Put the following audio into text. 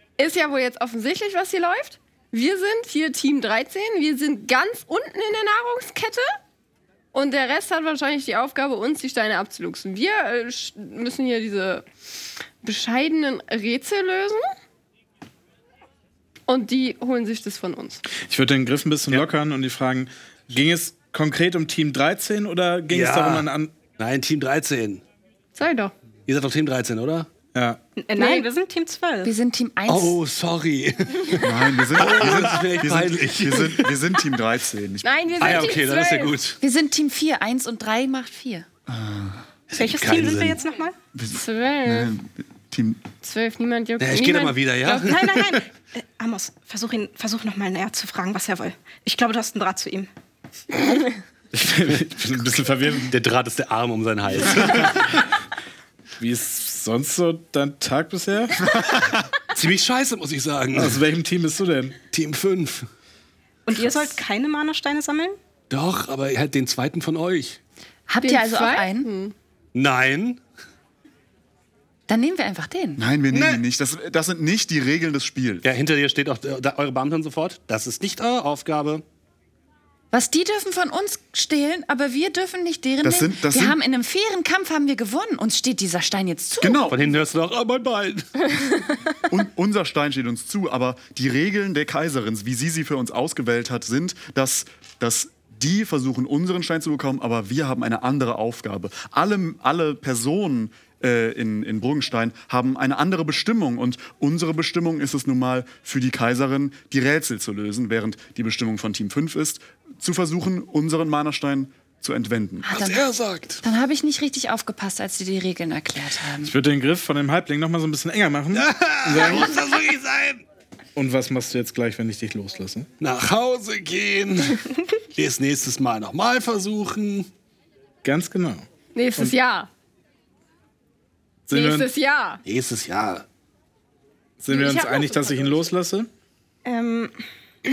Ist ja wohl jetzt offensichtlich, was hier läuft. Wir sind hier Team 13. Wir sind ganz unten in der Nahrungskette. Und der Rest hat wahrscheinlich die Aufgabe, uns die Steine abzuluxen. Wir äh, sch- müssen hier diese bescheidenen Rätsel lösen. Und die holen sich das von uns. Ich würde den Griff ein bisschen lockern und die fragen: Ging es konkret um Team 13 oder ging Ja. es darum an. an Nein, Team 13. Sag doch. Ihr seid doch Team 13, oder? ja. Äh, nein, Nein. wir sind Team 12. Wir sind Team 1. Oh, sorry. äh, nein, wir sind, wir sind, Vielleicht wir peinlich. sind, wir sind, wir sind Team 13. Ich, Nein, wir sind Ah ja, okay, Team 12. dann ist ja gut. Wir sind Team 4. 1 und 3 macht 4. Welches keinen Team sind wir Sinn. jetzt nochmal? 12. Team, Zwölf, niemand juckt. Ne? Ja, ich gehe da niemand- mal wieder, ja? Nein, nein, nein. Äh, Amos, versuch, ihn, versuch nochmal näher zu fragen, was er will. Ich glaube, du hast einen Draht zu ihm. ich bin ein bisschen verwirrt. Der Draht ist der Arm um seinen Hals. Wie ist sonst so dein Tag bisher? Ziemlich scheiße, muss ich sagen. Aus welchem Team bist du denn? Team 5. Und ihr sollt keine Mana-Steine sammeln? Doch, aber halt den zweiten von euch. Habt Den ihr also auch zweiten? einen? Nein. Dann nehmen wir einfach den. nein, wir nehmen ihn nicht. Das, das sind nicht die Regeln des Spiels. Ja, hinter dir steht auch äh, da, eure Beamten sofort. Das ist nicht eure Aufgabe. Was die dürfen von uns stehlen, aber wir dürfen nicht deren Das nehmen. sind- das wir sind- haben in einem fairen Kampf haben wir gewonnen. Uns steht dieser Stein jetzt zu. Genau. Von hinten hörst du doch, oh, mein Bein. Un unser Stein steht uns zu, aber die Regeln der Kaiserin, wie sie sie für uns ausgewählt hat, sind, dass, dass die versuchen, unseren Stein zu bekommen, aber wir haben eine andere Aufgabe. Alle, alle Personen äh, in, in Burgenstein haben eine andere Bestimmung und unsere Bestimmung ist es nun mal, für die Kaiserin die Rätsel zu lösen, während die Bestimmung von Team 5 ist, zu versuchen, unseren Mana-Stein zu entwenden. Was er sagt. Dann habe ich nicht richtig aufgepasst, als die die Regeln erklärt haben. Ich würde den Griff von dem Halbling noch mal so ein bisschen enger machen. Muss das wirklich sein? Und was machst du jetzt gleich, wenn ich dich loslasse? Nach Hause gehen. Es nächstes Mal nochmal versuchen. Ganz genau. Nächstes Jahr. Sind wir, Nächstes Jahr. Nächstes Jahr. sind wir Ich uns hab noch einig, dass ich ihn loslasse? Ähm,